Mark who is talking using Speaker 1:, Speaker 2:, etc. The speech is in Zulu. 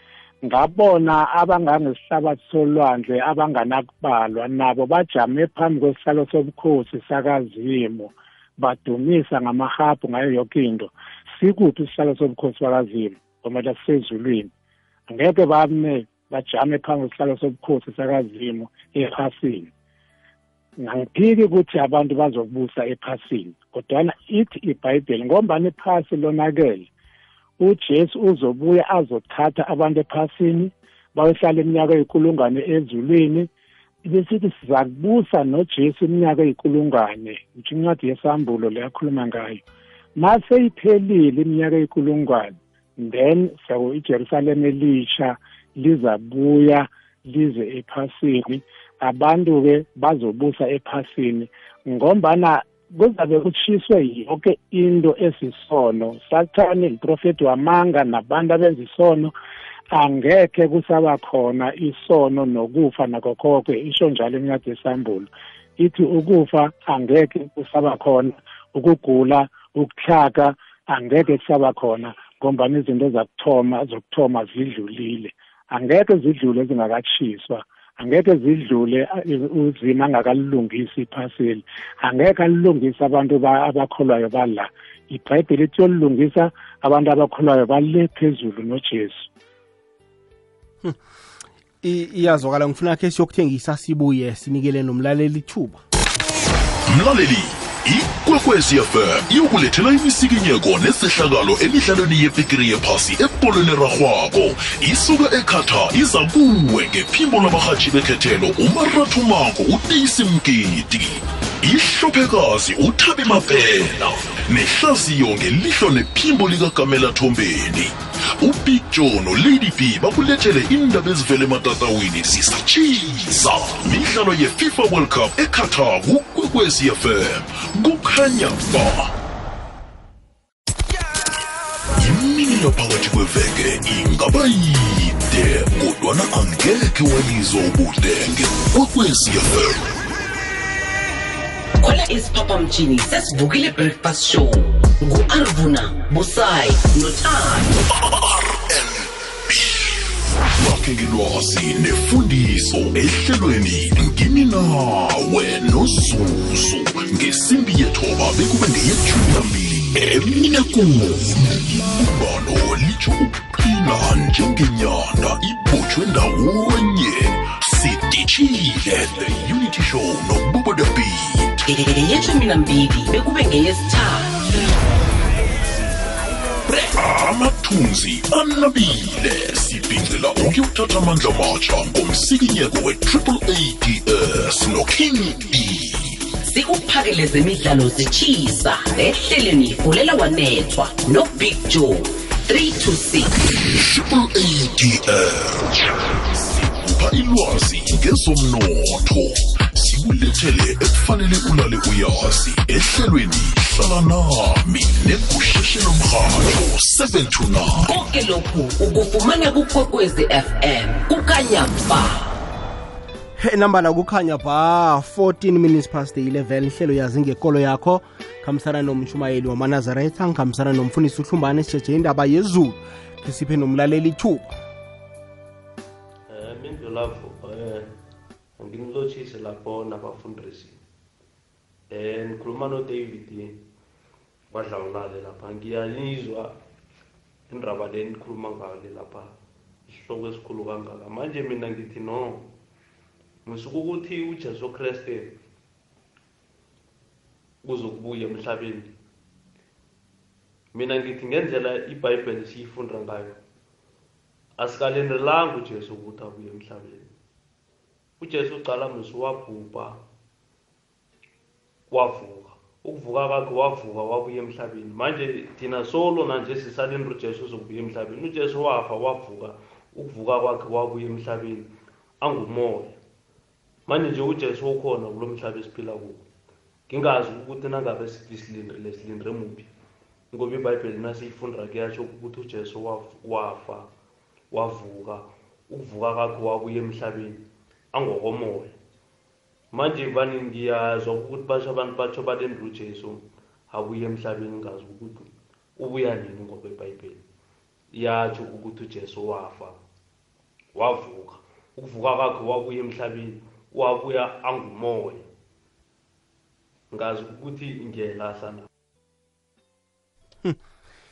Speaker 1: ngabona abangangesihlabathi solwandle abanganakubalwa nabo bajame phambi kwesihlalo sobukhosi sakazimu badumisa ngamahabhu ngayo yonke into. Sikuphi isihlalo sobukhosi bakazimu? Ngomele sisezulwini. Angeke bame bajame phambi kwesihlalo sobukhosi sakazimu ephasini. Ngangiphiki ukuthi abantu bazokubusa ephasini kodwana ithi ibhayibheli ngombani iphasi lonakele ujesu uzobuya azothatha abantu ephasini bayohlala iminyaka eyinkulungwane ezulwini besithi siza kubusa nojesu iminyaka eyinkulungwane ngisho incwadi yesambulo leyakhuluma ngayo. Mase iphelile iminyaka eyinkulungwane then sako ijerusalem elisha lizabuya lize ephasini. Abantu-ke bazobusa ephasini ngombana kuzabe kutshiswe yonke into esisono. Sathane iprofeti wamanga nabantu abenza isono angekhe kusaba khona isono nokufa nakho konke isho njalo incwadi yesambulo ithi ukufa angekhe kusaba khona ukugula ukuhlaka angeke kusaba khona ngombana izinto zakuthoma zokuthoma zidlulile. Angeke zidlule zingakatshiswa. Angeke zidlule uzima angakalungisi iphaseli. Angeke alilungise abantu ba- abakholwayo bala. Ibhayibheli ithi yolilungisa abantu abakholwayo bale phezulu nojesu.
Speaker 2: I- iyazwakala ngifuna khe siyokuthengisa sibuye sinikele nomlaleli ithuba.
Speaker 3: Mlaleli ikwekwezi fm iyokulethela imisikinyeko nesehlakalo emidlalweni yebhigiri yephasi ebolweni rarhwako isuka ekhata iza kuwe ngephimbo labarhatshi bekhethelo umarathumako uteyisi mgidi. Ihlophekazi uthabi mapela nehlaziyo ngelihlo nephimbo likagamela thombeni. Ubig joe nolady b bakulethele indaba ezivele ematatawini. Sisatshisa midlalo yefifa world cup eqatar kukwekwecfm kukhanya ba. Imilo phakathi kweveke ingaba yide kodwana angekhe wayizwa ubudenge ngekwekwecfm fm
Speaker 4: khwela isiphaphamtshini sesivukile breakfast show ngu-arvuna busayi nothando
Speaker 3: wakheke lwazi nefundiso ehlelweni ngini nawe nozuzu. Ngesimbi yethoba bekube ngeyethumi nambili emine kuni. Umbano litsho ukuqina njengenyanda ibotshwe ndawonye. Sidishile the unity show nobubo the beat.
Speaker 4: Yeshumi nambili bekube ngeyesithathu
Speaker 3: amathunzi anabile sibhincela ukuyothatha amandla matsha ngomsikinyeko we-triple ads noking d
Speaker 4: sikuphakele zemidlalo zitshisa ehleleni fulela wanethwa nobig joe 326
Speaker 3: triple ads sikupha ilwazi ngezomnotho. Sikulethele ekufanele ulale uyazi ehlelweni hlala nami negusheshe lomrhatho 7 to 9
Speaker 4: konke lokhu ukufumana kukwekwezi fm kukanyamba
Speaker 2: Hey nambala kukhanya ba 14 minutes past 11 ihlelo yazi ngekolo yakho. Khambisana nomshumayeli wamanazaretha ngikhambisana nomfundisi uhlumbane sijeje indaba yezulu sisiphe nomlaleli ithuba
Speaker 5: Eh mindlulavu eh ngimlotshise lapho nabafundisi. Eh ngikhuluma no David wadlawulale lapha. Ngiyalizwa indaba le nikhuluma ngayo lapha. Isihloko esikhulu kangaka. Manje mina ngithi no. Ngisuka ukuthi uJesu Kriste kuzokubuya emhlabeni. Mina ngithi ngendlela iBhayibheli siyifunda ngayo asikalindelanga uJesu ukuthi abuye emhlabeni. uJesu ucala msuwabhubha wavuka ukuvuka kwakhe wavuka wabuya emhlabeni. Manje thina solo nanje sisalinde uJesu uzobuya emhlabeni. uJesu wafa wavuka ukuvuka kwakhe wabuya emhlabeni. Angumoya. Manje nje uJesu ukhona kulo mhlaba esiphila kuwo. Ngingazi ukuthi nangabe sithi silindrile silindire muphi ngoba iBhayibheli nasiyifunda kuyasho ukuthi uJesu waf- wafa wavuka ukuvuka kwakhe wabuya emhlabeni. Angokomoya. Manje vane ngiyazwa ukuthi basho abantu batsho balendra ujesu abuye emhlabeni ngazi ukuthi ubuya nini ngoba ibhayibheli yatsho ukuthi ujesu wafa wavuka. Ukuvuka kwakhe wabuya emhlabeni wabuya angumoya. Ngazi ukuthi ngiyayilahla na